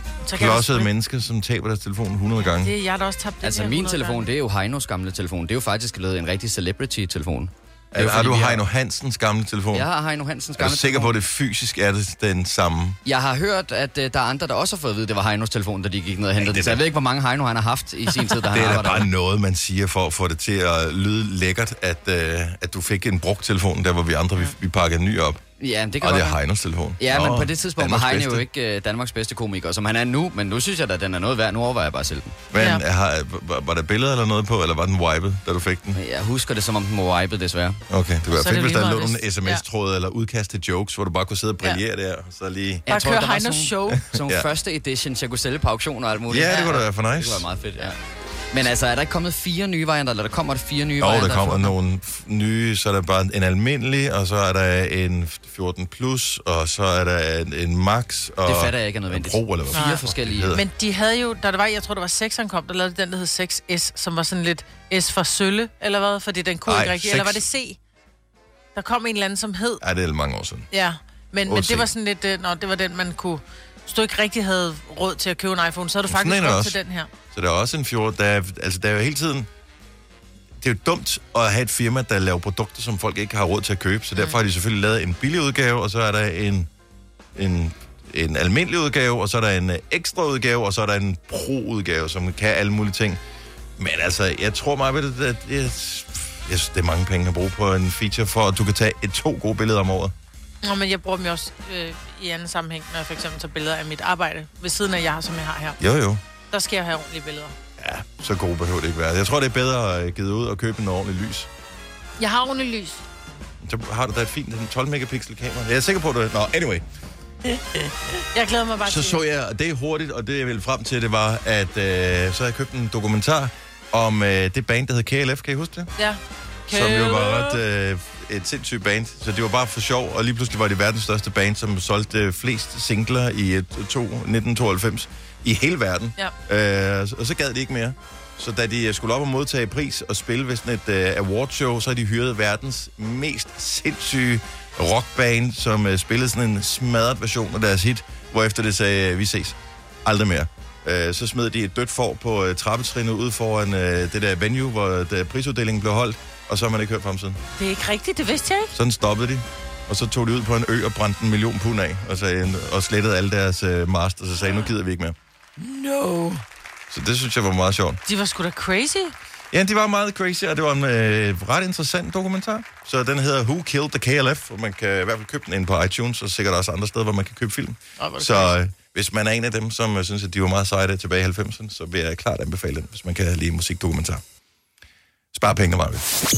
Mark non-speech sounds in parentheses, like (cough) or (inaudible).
Så kan jeg klodsede mennesker, som taber deres telefon 100 gange. Det er jeg, der også tabte den Altså, her min 100 telefon, gange. det er jo Heinos gamle telefon. Det er jo faktisk blevet en rigtig celebrity-telefon. Det er jo Er, har fordi, du vi Heino Hansens gamle telefon? Jeg har Heino Hansens Er gamle du sikker telefon. på, at det fysisk er det den samme? Jeg har hørt, at uh, der er andre, der også har fået at vide, at det var Heinos telefon, da de gik ned og hentede det den. Så er- jeg ved ikke, hvor mange Heino han har haft i sin tid, da han (laughs) Det er da arbejdede. bare noget, man siger for at få det til at lyde lækkert, at, øh, at du fik en brugt telefon, der hvor vi andre vi, vi pakkede en ny op. Ja, men det kan Og godt det være. er Heinos telefon. Ja, Nå, men på det tidspunkt var Danmarks Heino jo bedste. ikke øh, Danmarks bedste komiker, som han er nu. Men nu synes jeg da, at den er noget værd. Nu overvejer jeg bare selv den. Men Ja. har, var, var der billeder eller noget på, eller var den wiped, da du fik den? Jeg husker det, som om den var wiped, desværre. Okay, det var Så er fedt, det hvis der lige lå meget, nogle hvis- sms-tråde eller udkast til jokes, hvor du bare kunne sidde og brillere der, og så lige... Bare køre der var Heinos sådan- show. (laughs) Sådan nogle Ja. første editions, jeg kunne sælge på auktioner og alt muligt. Ja, det kunne da være for nice. Det kunne være meget fedt, ja. Men altså, er der ikke kommet fire nye varianter, eller der kommer der fire nye Jo, varianter? der kommer nogle f- nye, så er der bare en almindelig, og så er der en 14 plus, og så er der en, en max, og Det fatter jeg ikke er nødvendigt. en Pro, eller hvad? Fire forskellige. hedder. Men de havde jo, da det var, jeg tror, det var 6'eren kom, der lavede de den, der hed 6S, som var sådan lidt S for sølle, eller hvad? Fordi den kunne Ej, ikke rigtig. Eller var det seks. C? Der kom en eller anden, som hed. Ej, det er mange år siden. Ja, men, men Otte C. det var sådan lidt... øh, Nå, det var den, man kunne... Hvis du ikke rigtig havde råd til at købe en iPhone, så havde du Sådan faktisk en er der råd også. til den her. Så der er også en 14, der er, altså der er jo hele tiden... Det er jo dumt at have et firma, der laver produkter, som folk ikke har råd til at købe, så derfor har de selvfølgelig lavet en billig udgave, og så er der en, en, en almindelig udgave, og så er der en øh, ekstra udgave, og så er der en pro-udgave, som kan alle mulige ting. Men altså, jeg tror meget ved det, at jeg, jeg synes, det er mange penge at bruge på en feature, for at du kan tage et, to gode billeder om året. Nå, men jeg bruger dem jo også øh, i anden sammenhæng, når jeg for eksempel tager billeder af mit arbejde, ved siden af jer, som jeg har her. Jo, jo. Der skal jeg have ordentlige billeder. Ja, så gode behøver det ikke være. Jeg tror, det er bedre at give ud og købe en ordentlig lys. Jeg har ordentligt lys. Så har du da et fint 12 megapixel kamera. Jeg er sikker på, at du... Nå, anyway. Jeg glæder mig bare Så til... så jeg, og det er hurtigt, og det jeg ville frem til, det var, at øh, så havde jeg købt en dokumentar om øh, det band, der hed KLF. Kan I huske det? Ja. Som jo var ret, øh, et sindssygt band. Så det var bare for sjov, og lige pludselig var det verdens største band, som solgte øh, flest singler i øh, to, 1992 i hele verden. Ja. Øh, og så gad de ikke mere. Så da de øh, skulle op og modtage pris og spille ved sådan et øh, awardshow, så havde de hyret verdens mest sindssyge rockband, som øh, spillede sådan en smadret version af deres hit, hvorefter det sagde, øh, vi ses. Aldrig mere. Øh, så smed de et dødt for på øh, trappetrinet ude foran øh, det der venue, hvor øh, prisuddelingen blev holdt, og så har man ikke hørt fra dem siden. Det er ikke rigtigt, det vidste jeg ikke. Sådan stoppede de. Og så tog de ud på en ø og brændte en million pund af, og, sagde, og slettede alle deres øh, master, og så sagde, nu gider vi ikke mere. No. Så det synes jeg var meget sjovt. De var sgu da crazy. Ja, de var meget crazy, og det var en øh, ret interessant dokumentar. Så den hedder Who Killed the KLF, og man kan i hvert fald købe den ind på iTunes, og sikkert også andre steder, hvor man kan købe film. Ej, Ah, hvor er det Så øh, hvis man er en af dem, som øh, synes, at de var meget seje der tilbage i 90'erne, så vil jeg klart anbefale den, hvis man kan lide musikdokumentar. Spar penge, Marvind.